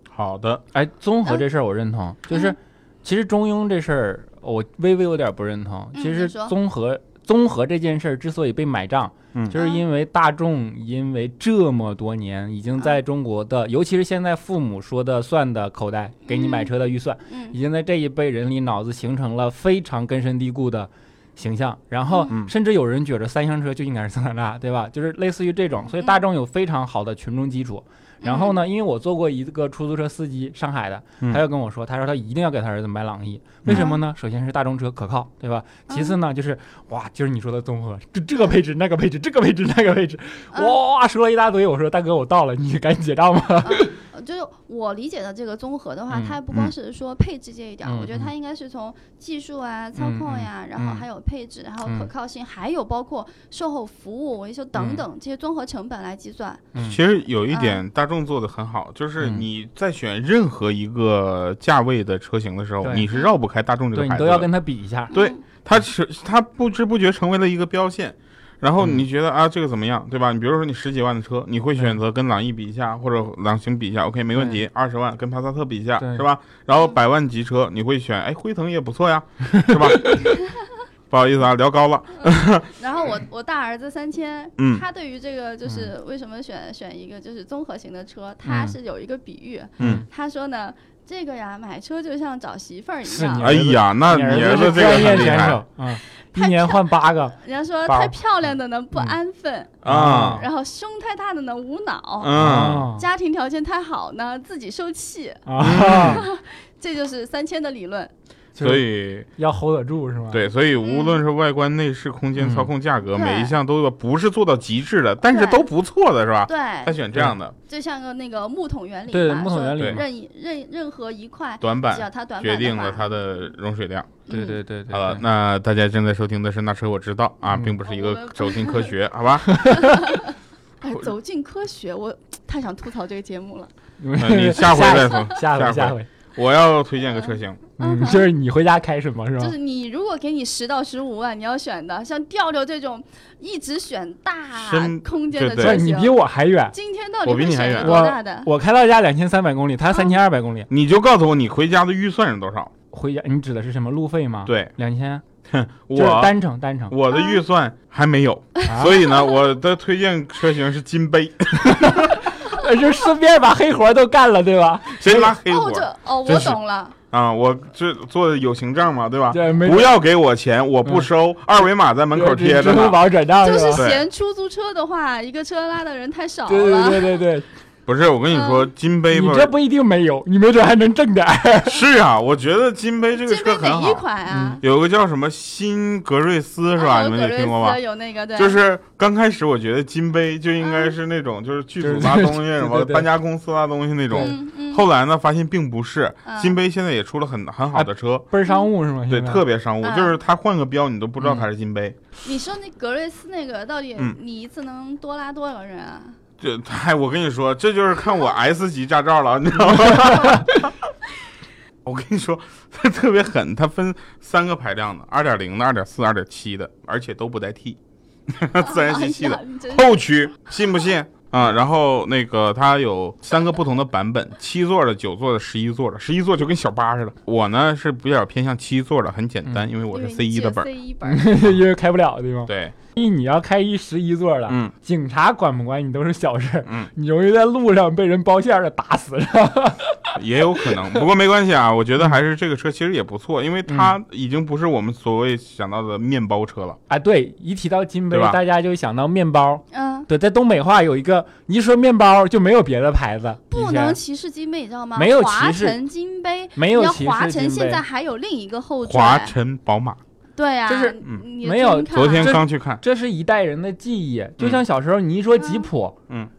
好的，哎，综合这事儿我认同，嗯就是其实中庸这事儿我微微有点不认同。嗯其实你说综合综合这件事儿之所以被买账，嗯就是因为大众因为这么多年已经嗯在中国的，尤其是现在父母说的算的口袋给你买车的预算，嗯已经在这一辈人里脑子形成了非常根深蒂固的形象，然后嗯甚至有人觉着三厢车就应该是桑塔纳，对吧？就是类似于这种，所以大众有非常好的群众基础。然后呢，因为我做过一个出租车司机，上海的，嗯他就跟我说，他说他一定要给他儿子买朗逸，为什么呢？首先是大众车可靠，对吧？其次呢，就是哇，就是你说的综合，这这个配置那个配置，这个配置那个配置，嗯哇，说了一大堆。我说大哥，我到了，你赶紧结账吧。呃就是我理解的这个综合的话，嗯它不光是说配置这一点儿，嗯我觉得它应该是从技术啊、操控呀、然后还有配置，然后嗯可靠性，还有包括售后服务、维修等等、这些综合成本来计算。嗯其实有一点大众做的很好，就是嗯你在选任何一个价位的车型的时候，对你是绕不开大众这对个你牌子都要的，跟他比一下。对嗯，它是它不知不觉成为了一个标线。然嗯后你觉得啊，这个怎么样，对吧？你比如说你十几万的车，你会选择跟朗逸比一下，或者朗行比一下，OK，没问题。二十万跟帕萨特比一下，对是吧？然后百万级车，你会选，哎，辉腾也不错呀，是 吧？不好意思啊，聊高了，然后我我大儿子三千，嗯他对于这个就是为什么选选一个就是综合型的车，嗯他是有一个比喻，嗯，他说呢，这个呀买车就像找媳妇儿一是样你，哎呀，那你你儿子子是这个专业很厉选害手，嗯，一年换八个人家说宝儿嗯太漂亮的呢不安分，啊，然后胸太大的呢无哦脑。嗯，家庭条件太好呢，自己受气，啊，这就是三千的理论。 所以要 hold 得住是吗？，对，所以无论是外观、内饰、空间、啊嗯操控、价格，嗯对每一项都有不是做到极致的，但是对都不错的是吧？啊他对，选这样的就像个那个木桶原理对嘛木桶说原理对嘛任意任任何一块，短只板，要它短板决的定了话嗯它的容水量。对对对对。好了，那大家正在收听的是《那车我知道》啊，嗯。并不是一我个们走进科 学，好吧？哎，走进科学，我太想吐槽这个节目了。那你下回再说嗯 下回下下回回，我要推荐个车型，嗯，就是你回家开什么是就吧是？你如果给你十到十五万，你要选的像调调这种一直选大深空间的对不车是哎你比型，我还远，今天到我底比会你还选远一个多大的？我开到家两千三百公里，嗯他三千二百公里，你就告诉我你回家的预算是多少？回家你指的是什么路费吗？，对两千，啊 就是我。单程单哦程，我的预算还没有，啊所以呢，我的推荐车型是金 杯，呃就顺便把黑活都干了，对吧？谁拉黑哦，我这哦，真我是懂了，啊？我这做友情账嘛，对吧？对，没啊嗯不要给我钱，我不收，二维码在门口贴着支付呢。宝转账就是是吧？对嫌出租车的话，一个车拉的人太少对了。对 对对不是，我跟你说，嗯金对，杯你吧这不一定没有，你没准还能挣点儿。 是啊，我觉得金杯这个这车边很哪一好，嗯款啊？有个叫什么新格瑞斯是吧？啊你有们格也瑞听过吧斯？有那个对，嗯就是刚开始我觉得金杯就应该是那种就是剧组拉东西什么对对对搬家公司拉东西那种，嗯嗯，后来呢发现并不是，嗯金杯现在也出了很很好的车，倍儿商务是吗？对，现在特别商务，嗯就是它换个标你都不知嗯道它是金杯，你说那格瑞斯那个到底嗯你一次能多拉多少人啊？这嗨，我跟你说，这就是看我 S 级驾照了，你知道吗？ 我跟你说，它特别狠，它分三个排量的，二点零的、二点四、二点七的，而且都不带 T，自然吸气的哎呀，你真是后驱，信不信啊？然后那个它有三个不同的版本，七座的、九座的、十一座的。十一座就跟小巴似的。我呢是比较偏向七座的，很简单，因为我因是为 C 你一只的有本儿。 C 一 本 儿，因为开不了的地方。对，一 你要开一十一座的，嗯，警察管不管你都是小事儿，嗯，你容易在路上被人包馅儿的打死了。 也有可能，不过没关系啊。我觉得还是这个车其实也不错，因为嗯它已经不是我们所谓想到的面包车了。啊，对，一提到金杯对吧，大家就想到面包。嗯，对，在东北话有一个，你一说面包就没有别的牌子，不以前能歧视金杯，你知道吗？没有华歧视晨金杯，没有你歧知道华视晨金现杯在。还有另一个后华缀，晨宝马，对呀、啊，就是嗯你没有听看昨天这刚去看，这是一代人的记忆，就像小时候你一说吉普，嗯，